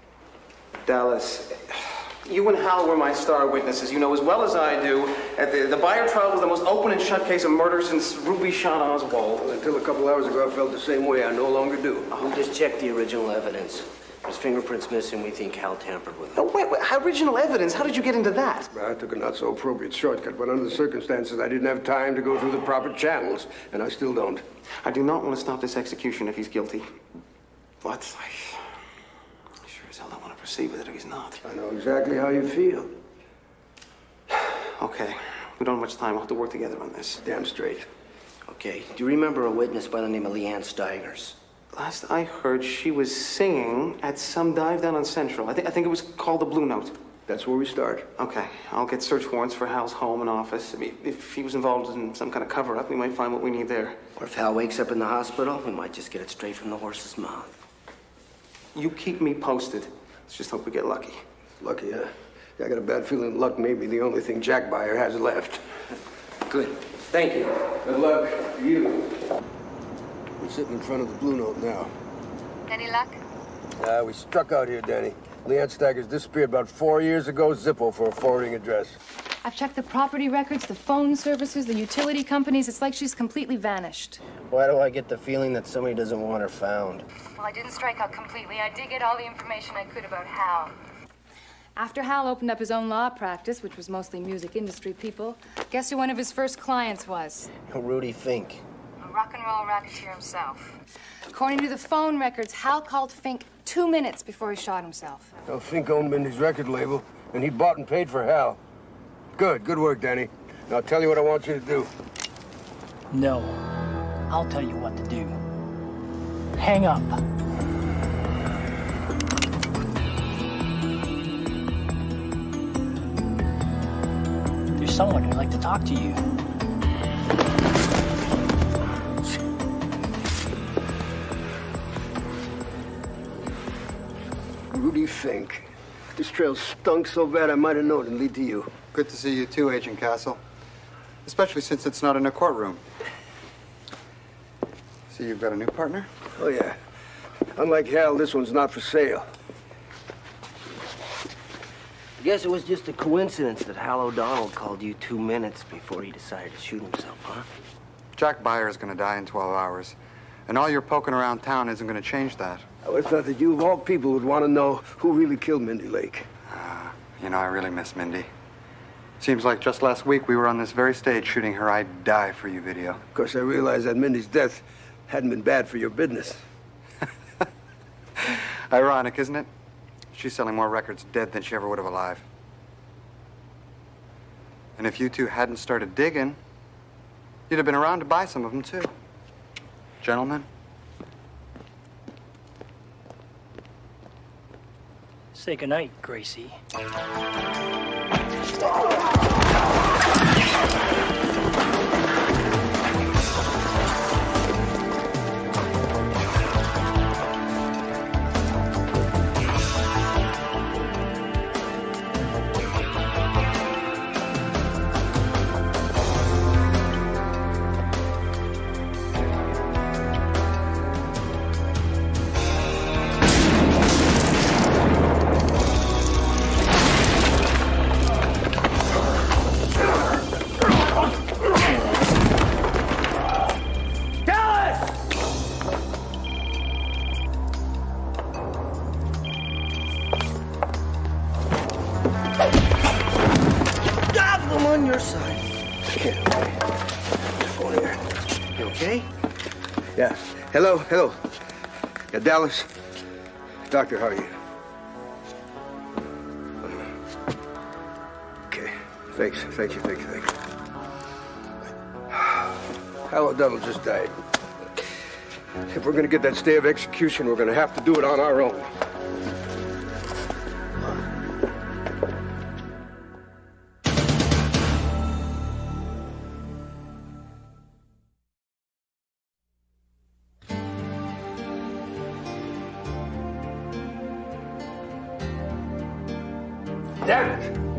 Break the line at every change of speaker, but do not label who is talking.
Dallas, you and Hal were my star witnesses. You know as well as I do, at the, the Byer trial was the most open and shut case of murder since Ruby shot Oswald.
Well, until a couple hours ago, I felt the same way. I no longer do.
We just checked the original evidence. There's fingerprints missing. We think Hal tampered with
Oh,
them.
wait, wait, original evidence? How did you get into that?
I took a not so appropriate shortcut, but under the circumstances, I didn't have time to go through the proper channels, and I still don't.
I do not want to stop this execution if he's guilty. But I sure as hell don't want to proceed with it if he's not.
I know exactly how you feel.
Okay, we don't have much time. We'll have to work together on this.
Damn straight.
Okay. Do you remember a witness by the name of Leanne Steigers?
Last I heard, she was singing at some dive down on Central. I think I think it was called the Blue Note.
That's where we start.
Okay, I'll get search warrants for Hal's home and office. I mean, if he was involved in some kind of cover-up, we might find what we need there.
Or if Hal wakes up in the hospital, we might just get it straight from the horse's mouth.
You keep me posted. Let's just hope we get lucky.
Lucky, huh? I got a bad feeling luck may be the only thing Jack Byer has left.
Good. Thank you.
Good luck to you. We're sitting in front of the Blue Note now.
Any luck?
Uh, we struck out here, Danny. Leanne Staggers disappeared about four years ago, Zippo, for a forwarding address.
I've checked the property records, the phone services, the utility companies. It's like she's completely vanished.
Why do I get the feeling that somebody doesn't want her found?
Well, I didn't strike out completely. I did get all the information I could about Hal.
After Hal opened up his own law practice, which was mostly music industry people, guess who one of his first clients was?
Rudy Fink.
A rock and roll racketeer himself.
According to the phone records, Hal called Fink two minutes before he shot himself.
Well, Fink owned Mindy's record label, and he bought and paid for Hal. Good, good work, Danny. Now, I'll tell you what I want you to do.
No. I'll tell you what to do. Hang up. There's someone who'd like to talk to you.
Rudy Fink. This trail stunk so bad I might have known it'd lead to you.
Good to see you too, Agent Castle. Especially since it's not in a courtroom. See, you've got a new partner?
Oh, yeah. Unlike Hal, this one's not for sale.
I guess it was just a coincidence that Hal O'Donnell called you two minutes before he decided to shoot himself, huh?
Jack Byer is going to die in 12 hours. And all your poking around town isn't going to change that.
Oh, I would have thought that you, of all people, would want to know who really killed Mindy Lake.
Ah, you know, I really miss Mindy. Seems like just last week we were on this very stage shooting her I'd die for you video.
Of course, I realized that Mindy's death hadn't been bad for your business.
Ironic, isn't it? She's selling more records dead than she ever would have alive. And if you two hadn't started digging, you'd have been around to buy some of them, too. Gentlemen?
Say goodnight, Gracie.
Hello, hello. Yeah, Dallas. Doctor, how are you? Okay. Thanks, thank you, thank you, thank you. Hal O'Donnell just died. If we're gonna get that stay of execution, we're gonna have to do it on our own.